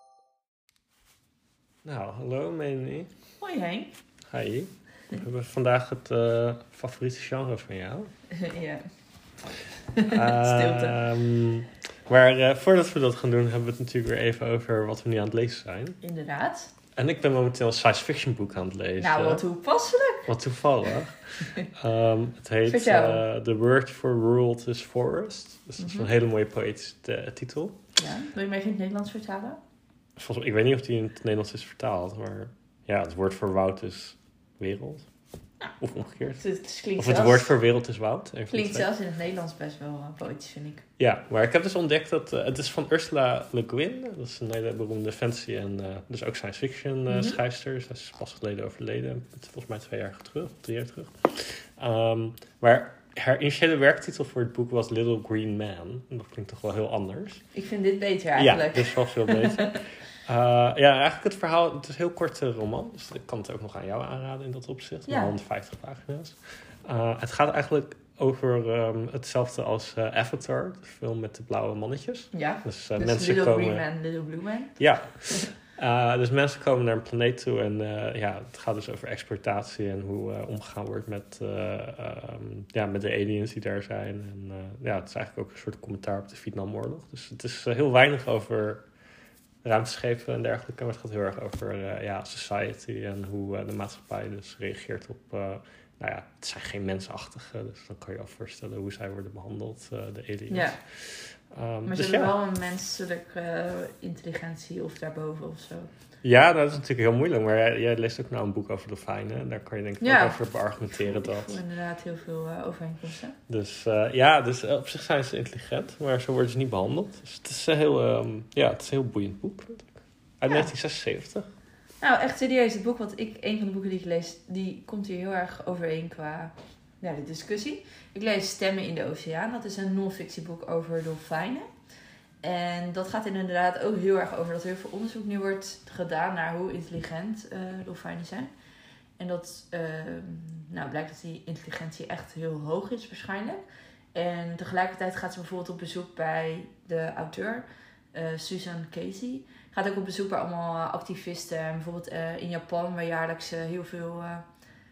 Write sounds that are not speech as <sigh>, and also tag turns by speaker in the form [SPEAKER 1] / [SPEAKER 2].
[SPEAKER 1] Nou, hallo Melanie.
[SPEAKER 2] Hoi Henk.
[SPEAKER 1] Hi. We hebben vandaag het eh, favoriete genre van jou. <laughs>
[SPEAKER 2] ja.
[SPEAKER 1] Stilte. Ehm, maar eh, voordat we dat gaan doen, hebben we het natuurlijk weer even over wat we nu aan het lezen zijn.
[SPEAKER 2] Inderdaad.
[SPEAKER 1] En ik ben momenteel een science fiction boek aan het lezen.
[SPEAKER 2] Nou, wat toepasselijk.
[SPEAKER 1] Wat toevallig. <laughs> Ehm, het heet eh, The Word for World is Forest. Dus dat is
[SPEAKER 2] Mhm.
[SPEAKER 1] een hele mooie poëtische eh, titel.
[SPEAKER 2] Ja. Wil je mij in het Nederlands vertalen?
[SPEAKER 1] Volgens, ik weet niet of die in het Nederlands is vertaald, maar ja, het woord voor woud is wereld. Of omgekeerd.
[SPEAKER 2] Het,
[SPEAKER 1] Of het
[SPEAKER 2] zelfs,
[SPEAKER 1] woord voor wereld is woud.
[SPEAKER 2] klinkt zelfs in het Nederlands best wel uh, poëtisch, vind ik.
[SPEAKER 1] Ja, maar ik heb dus ontdekt dat eh, het is van Ursula Le Guin. Dat is een hele beroemde fantasy en eh, dus ook science fiction eh,
[SPEAKER 2] Mhm.
[SPEAKER 1] schrijfster. Zij is pas geleden overleden, volgens mij twee jaar terug, drie jaar terug. Ehm, maar haar initiële werktitel voor het boek was Little Green Man. Dat klinkt toch wel heel anders.
[SPEAKER 2] Ik vind dit beter eigenlijk.
[SPEAKER 1] Ja, dus wel veel beter. <laughs> Eh, ja, eigenlijk het verhaal, het is een heel korte roman. Dus ik kan het ook nog aan jou aanraden in dat opzicht.
[SPEAKER 2] Ja.
[SPEAKER 1] Maar 150 pagina's. Eh, het gaat eigenlijk over ehm, hetzelfde als eh, Avatar, de film met de blauwe mannetjes.
[SPEAKER 2] Ja.
[SPEAKER 1] Dus,
[SPEAKER 2] Dus
[SPEAKER 1] mensen
[SPEAKER 2] Little
[SPEAKER 1] komen...
[SPEAKER 2] Green Man, Little Blue Man.
[SPEAKER 1] Ja. <laughs> Dus mensen komen naar een planeet toe en ja, het gaat dus over exploitatie en hoe omgegaan wordt met, eh, ehm, ja, met de aliens die daar zijn. En ja, het is eigenlijk ook een soort commentaar op de Vietnamoorlog. Dus het is heel weinig over ruimteschepen en dergelijke, maar het gaat heel erg over eh, ja, society en hoe eh, de maatschappij dus reageert op... eh, nou ja, het zijn geen mensachtige, dus dan kan je al voorstellen hoe zij worden behandeld, eh, de aliens. Ehm,
[SPEAKER 2] Maar ze
[SPEAKER 1] dus
[SPEAKER 2] hebben
[SPEAKER 1] ja.
[SPEAKER 2] wel een menselijke eh, intelligentie of daarboven of zo.
[SPEAKER 1] Ja, dat is natuurlijk heel moeilijk. Maar jij, jij leest ook nou een boek over dolfijnen. En daar kan je denk ik
[SPEAKER 2] Ja.
[SPEAKER 1] ook over beargumenteren dat.
[SPEAKER 2] inderdaad heel veel eh, overeenkomsten.
[SPEAKER 1] Dus eh, ja, dus op zich zijn ze intelligent. Maar zo worden ze niet behandeld. Dus het is een heel, ehm, ja, het is een heel boeiend boek. Uit
[SPEAKER 2] Ja.
[SPEAKER 1] 1976.
[SPEAKER 2] Nou, echt serieus. Het boek wat ik, een van de boeken die ik lees, die komt hier heel erg overeen qua ja, de discussie. Ik lees Stemmen in de Oceaan. Dat is een non-fictieboek over dolfijnen. En dat gaat inderdaad ook heel erg over dat er heel veel onderzoek nu wordt gedaan naar hoe intelligent eh, dolfijnen zijn. En dat eh, nou, blijkt dat die intelligentie echt heel hoog is waarschijnlijk. En tegelijkertijd gaat ze bijvoorbeeld op bezoek bij de auteur, eh, Susan Casey. Gaat ook op bezoek bij allemaal activisten. En bijvoorbeeld eh, in Japan, waar jaarlijks heel veel